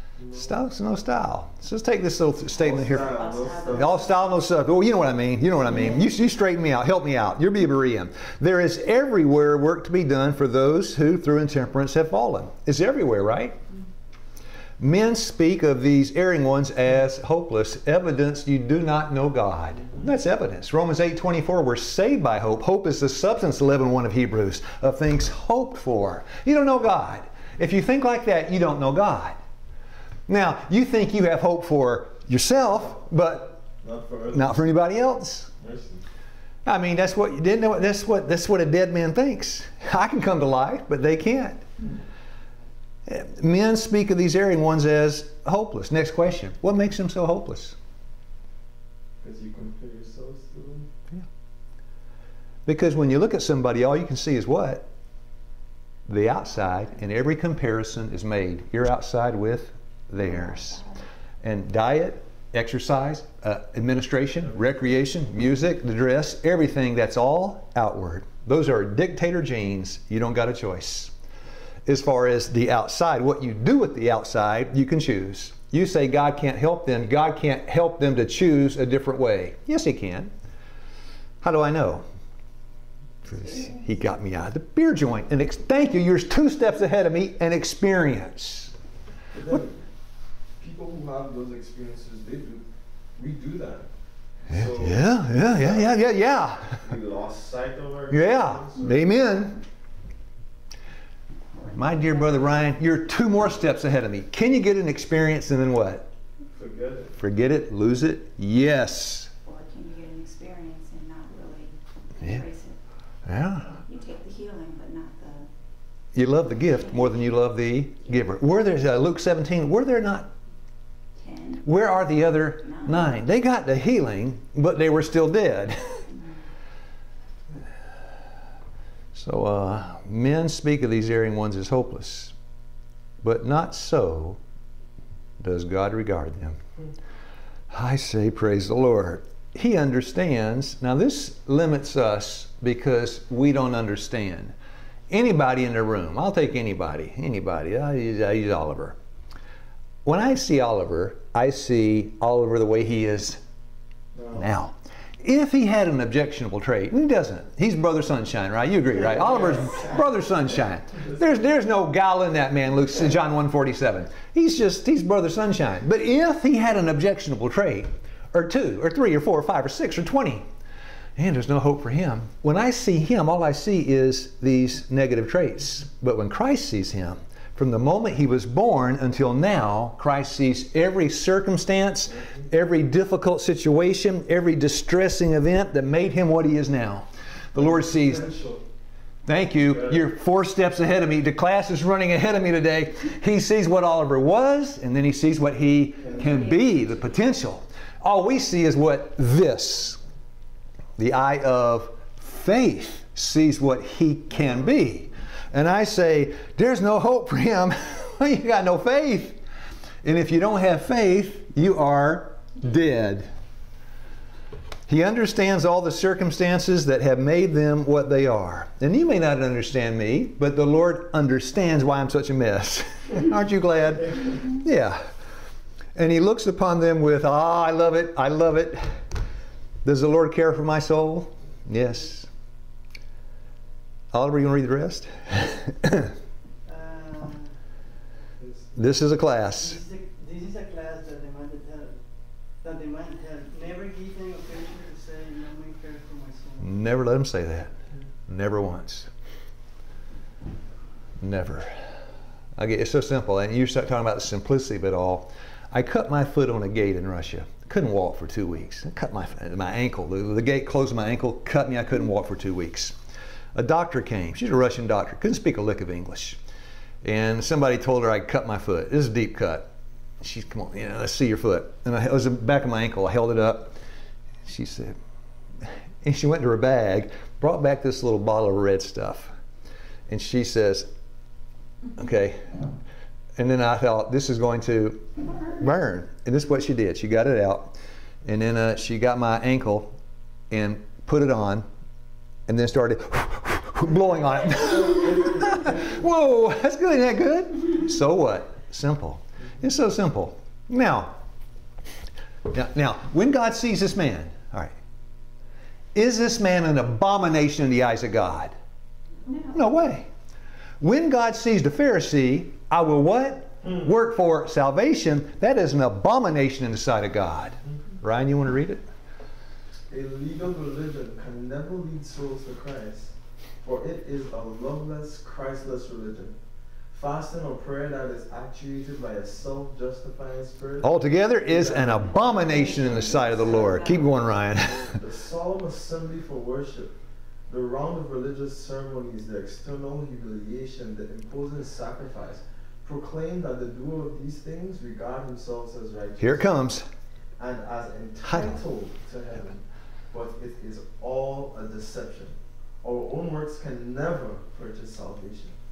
style. No style. So let's take this little statement here. Style, no stuff. All style, no stuff. Well, oh, you know what I mean. You know what I mean. You, you straighten me out. Help me out. You're a Berean. There is everywhere work to be done for those who, through intemperance, have fallen. It's everywhere, right? Men speak of these erring ones as hopeless, evidence you do not know God. That's evidence. Romans 8 24, we're saved by hope. Hope is the substance, 11 1 of Hebrews, of things hoped for. You don't know God. If you think like that, you don't know God. Now, you think you have hope for yourself, but Not for not for anybody else. Mercy. I mean, that's what you didn't know. That's what that's what a dead man thinks. I can come to life, but they can't. Men speak of these erring ones as hopeless. Next question: What makes them so hopeless? Because you compare yourselves to them. Yeah. Because when you look at somebody, all you can see is what the outside, and every comparison is made. Your outside with theirs, and diet, exercise, uh, administration, recreation, music, the dress, everything. That's all outward. Those are dictator genes. You don't got a choice. As far as the outside. What you do with the outside, you can choose. You say God can't help them. God can't help them to choose a different way. Yes, He can. How do I know? 'Cause He got me out of the beer joint. And ex- thank you, you're two steps ahead of me and experience. People who have those experiences, they do. We do that. So Yeah, yeah, yeah, yeah, yeah, yeah. we lost sight of our Yeah. Amen. My dear brother Ryan, you're two more steps ahead of me. Can you get an experience and then what? Forget it. Forget it? Lose it? Yes. Or can you get an experience and not really Yeah. embrace it? Yeah. You take the healing, but not the You love the gift more than you love the giver. Were there uh, Luke 17? Were there not? ten. Where are the other nine? They got the healing, but they were still dead. so uh, men speak of these erring ones as hopeless, but not so does God regard them. I say, praise the Lord. He understands. Now, this limits us because we don't understand. Anybody in the room, I'll take anybody, anybody, I use, I use Oliver. When I see Oliver, I see Oliver the way he is No. now. If he had an objectionable trait, and he doesn't, he's brother sunshine, right? You agree, right? Oliver's brother sunshine. There's there's no guile in that man, Luke John 147. He's just he's brother sunshine. But if he had an objectionable trait, or two, or three, or four, or five, or six, or twenty, and there's no hope for him. When I see him, all I see is these negative traits. But when Christ sees him, from the moment he was born until now, Christ sees every circumstance, every difficult situation, every distressing event that made him what he is now. The Lord sees Thank you. You're four steps ahead of me. The class is running ahead of me today. He sees what Oliver was, and then he sees what he can be, the potential. All we see is what this, the eye of faith, sees what he can be. And I say, there's no hope for him. you got no faith. And if you don't have faith, you are dead. He understands all the circumstances that have made them what they are. And you may not understand me, but the Lord understands why I'm such a mess. Aren't you glad? Yeah. And He looks upon them with, ah, I love it, I love it. Does the Lord care for my soul? Yes. Oliver, you want to read the rest? Uh, this is a this, class. is a, this is a class that demanded help. That demanded help. Never give them occasion to say, no care for my soul. Never let him say that. Never once. Never. Okay, it's so simple. And you start talking about the simplicity of it all. I cut my foot on a gate in Russia. Couldn't walk for two weeks. I cut my, my ankle. The, the gate closed my ankle, cut me. I couldn't walk for two weeks. A doctor came. She's a Russian doctor. Couldn't speak a lick of English. And somebody told her I cut my foot. This is a deep cut. She's, come on, you know, let's see your foot. And I, it was the back of my ankle. I held it up. She said, and she went to her bag, brought back this little bottle of red stuff. And she says, okay. And then I thought, this is going to burn. And this is what she did. She got it out. And then uh, she got my ankle and put it on and then started blowing on it. Whoa, that's good. Isn't that good? So what? Simple. It's so simple. Now, now, now, when God sees this man, all right, is this man an abomination in the eyes of God? No. No way. When God sees the Pharisee, I will what? Work for salvation. That is an abomination in the sight of God. Ryan, you want to read it? A legal religion can never lead souls to Christ, for it is a loveless, Christless religion. Fasting or prayer that is actuated by a self justifying spirit. Altogether is an abomination in the sight of the Lord. Keep going, Ryan. the solemn assembly for worship, the round of religious ceremonies, the external humiliation, the imposing sacrifice, proclaim that the doer of these things regard themselves as righteous Here it comes. and as entitled to heaven. But it is all a deception. Our own works can never purchase salvation.